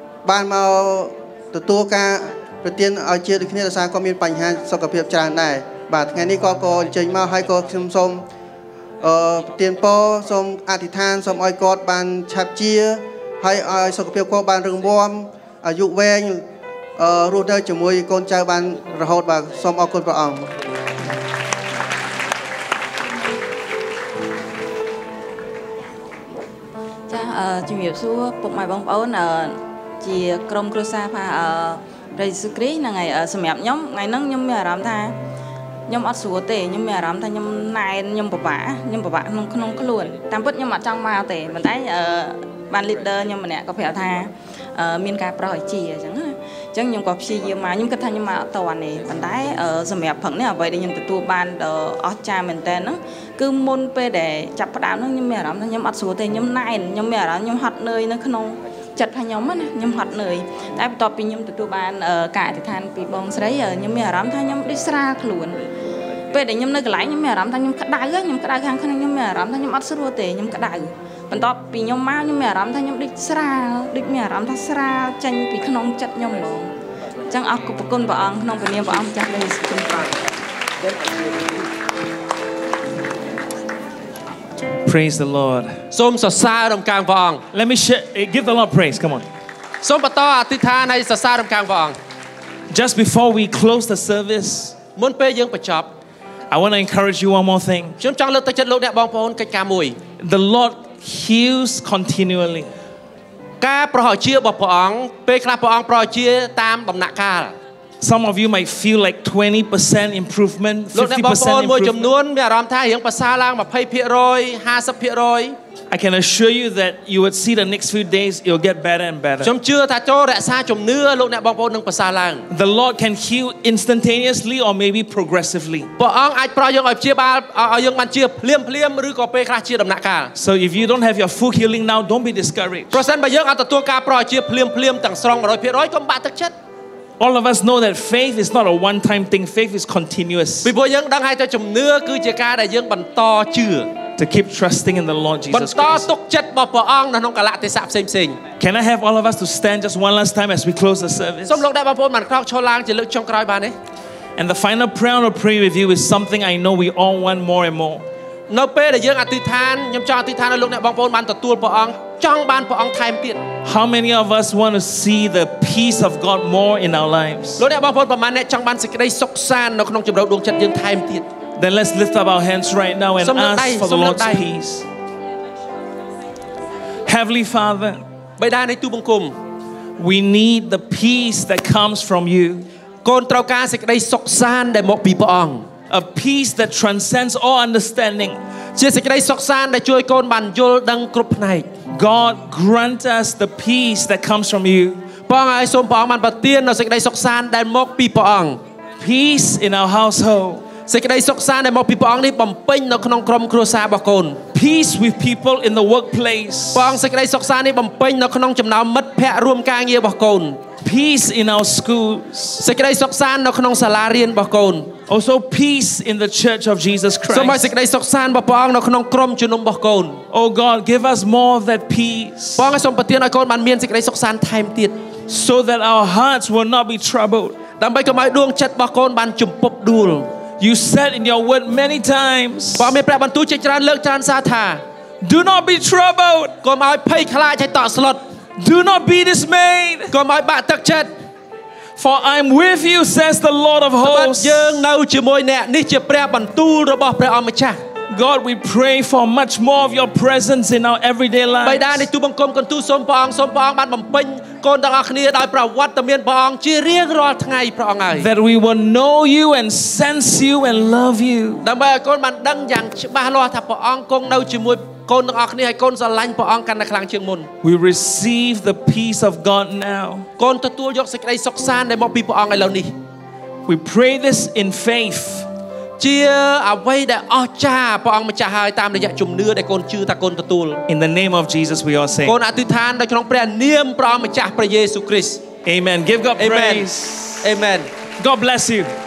បានមកទទួលការប្រទានឲ្យជាដូចគ្នាដោយសារក៏មានបញ្ហាសុខភាពច្រើនដែរបាទថ្ងៃនេះក៏ក៏អញ្ជើញមកហើយក៏ខ្ញុំសូមអឺប្រទានពរសូមអធិដ្ឋានសូមឲ្យគាត់បានឆាប់ជាហើយឲ្យសុខភាពគាត់បានរឹងមាំអាយុវែងអឺរស់នៅជាមួយកូនចៅបានរហូតបាទសូមអរគុណព្រះអង្គ ជំរាបសួរពុកម៉ែបងប្អូនអឺជាក្រុមគ្រួសារផាអឺព្រះយេស៊ូវគ្រីស្ទហ្នឹងហើយអឺសម្រាប់ខ្ញុំថ្ងៃហ្នឹងខ្ញុំមានអារម្មណ៍ថាខ្ញុំអត់ស្រួលទេខ្ញុំមានអារម្មណ៍ថាខ្ញុំណែនខ្ញុំពិបាកខ្ញុំពិបាកក្នុងក្នុងខ្លួនតាមពិតខ្ញុំអត់ចង់មកទេប៉ុន្តែអឺបាន leader ខ្ញុំម្នាក់ក៏ប្រាប់ថាអឺមានការប្រោសឲ្យជាអញ្ចឹងណាអញ្ចឹងខ្ញុំក៏ព្យាយាមមកខ្ញុំគិតថាខ្ញុំមកអត់តន់ទេប៉ុន្តែអឺសម្រាប់ព្រឹកនេះអ្វីដែលខ្ញុំទទួលបានអស់ចាមែនតើហ្នឹងគឺមុនពេលដែលចាប់ផ្ដើមហ្នឹងខ្ញុំមានអារម្មណ៍ថាខ្ញុំអត់ស្រួលទេខ្ញុំណែនខ្ញុំមានអារម្មណ៍ខ្ញុំហត់នឿយនៅក្នុងចិត្តរបស់ខ្ញុំណាខ្ញុំហត់នឿយតែបន្ទាប់ពីខ្ញុំទទួលបានអឺការអធិដ្ឋានពីបងស្រីអឺខ្ញុំមានអារម្មណ៍ថាខ្ញុំដូចស្រាលខ្លួនពេលដែលខ្ញុំនៅកន្លែងខ្ញុំមានអារម្មណ៍ថាខ្ញុំក្តៅខ្ញុំក្តៅខាងក្នុងខ្ញុំមានអារម្មណ៍ថាខ្ញុំអត់ស្រួលទេខ្ញុំក្តៅ បន្ទាប់ពីខ្ញុំមកខ្ញុំមានអារម្មណ៍ថាខ្ញុំដូចស្រាលដូចមានអារម្មណ៍ថាស្រាលចេញពីក្នុងចិត្តខ្ញុំហ្មងអញ្ចឹងអរគុណព្រះអង្គក្នុងព្រះនាមព្រះអង្គម្ចាស់ព្រះយេស៊ូវគ្រីស្ទ Praise the Lord. សូមសរសើររំកើងព្រះអង្គ Let me share, eh, give the Lord praise. Come on. សូមបន្តអធិដ្ឋានហើយសរសើររំកើងព្រះអង្គ Just before we close the service, មុនពេលយើងបញ្ចប់ I want to encourage you one more thing. ខ្ញុំចង់លើកទឹកចិត្តលោកអ្នកបងប្អូនកិច្ចការមួយ The Lord heals continually ការប្រហោះជារបស់ព្រះអង្គពេលខ្លះព្រះអង្គប្រហោះជាតាមដំណាក់កាល Some of you might feel like 20% improvement 50% improvement លោកអ្នកបងប្អូនមួយចំនួនមានអារម្មណ៍ថារៀងប្រសើរឡើង20% 50% I can assure you that you would see the next few days you'll get better and better. ខ្ញុំជឿថាចូលរក្សាជំនឿលោកអ្នកបងប្អូននឹងប្រសើរឡើង The Lord can heal instantaneously or maybe progressively. So if you don't have your full healing now don't be discouraged. ប្រសិនបើយើងអត់ទទួលការប្រោសជាភ្លាមភ្លាមទាំងស្រុង100%កុំបាក់ទឹកចិត្ត All of us know that faith is not a one time thing faith is continuous ពីព្រោះយើងដឹងហើយថាជំនឿគឺជាការដែលយើងបន្តជឿ to keep trusting in the Lord Jesus Christ. Can I have all of us to stand just one last time as we close the service? And the final prayer I'll pray with you is something I know we all want more and more. នៅពេលដែលយើងអធិដ្ឋានខ្ញុំចង់អធិដ្ឋានឲ្យលោកអ្នកបងប្អូនបានទទួលព្រះអង្គចង់បានព្រះអង្គថែមទៀត How many of us want to see the peace of God more in our lives then let's lift up our hands right now and ask for the Lord's peace. Heavenly Father, we need the peace that comes from you. A peace that transcends all understanding. ជាសេចក្តីសុខសាន្តដែលជួយកូនបានយល់ដឹងគ្រប់ផ្នែក God grant us the peace that comes from you peace in our household. សេចក្តីសុខសាន្តដែលមកពីព្រះអង្គនេះបំពេញនៅក្នុងក្រុមគ្រួសាររបស់កូន peace with people in the workplace, ព្រះអង្គសេចក្តីសុខសាន្តនេះបំពេញនៅក្នុងចំណោមមិត្តភ័ក្តិរួមការងាររបស់កូន peace in our schools, សេចក្តីសុខសាន្តនៅក្នុងសាលារៀនរបស់កូន also peace in the church of Jesus សូមឲ្យសេច Christ. ក្តីសុខសាន្តរបស់ព្រះអង្គនៅក្នុងក្រុមជំនុំរបស់កូន Oh God, give us more of that peace ព្រះអង្គឲ្យសូមប្រទានឲ្យកូនបានមានសេចក្តីសុខសាន្តថែមទៀត so that our hearts will not be troubled. ដើម្បីកុំឲ្យដួងចិត្តរបស់កូនបានជំពប់ដួល You said in your word many times. ព្រះមានព្រះបន្ទូលជាច្រើនលើកច្រើនសារថា Do not be troubled កុំឲ្យភ័យខ្លាចហើយតក់ស្លុត Do not be dismayed កុំឲ្យបាក់ទឹកចិត្ត For I'm with you says the Lord of hosts យើងនៅជាមួយអ្នកនេះជាព្រះបន្ទូលរបស់ព្រះអម្ចាស់ God, we pray for much more of your presence in our everyday lives. That we will know you and sense you and love you. We receive the peace of God now. We pray this in faith. ជាអ្វីដែលអស្ចារ្យព្រះអង្គម្ចាស់ហើយតាមរយៈជំនឿដែលកូនជឿថាកូនទទួល In the name of Jesus, we all say, កូនអធិដ្ឋាននៅក្នុងព្រះនាមព្រះអង្គម្ចាស់ព្រះយេស៊ូវគ្រីស្ទ Amen. Give God Amen. praise. អេមែន God bless you.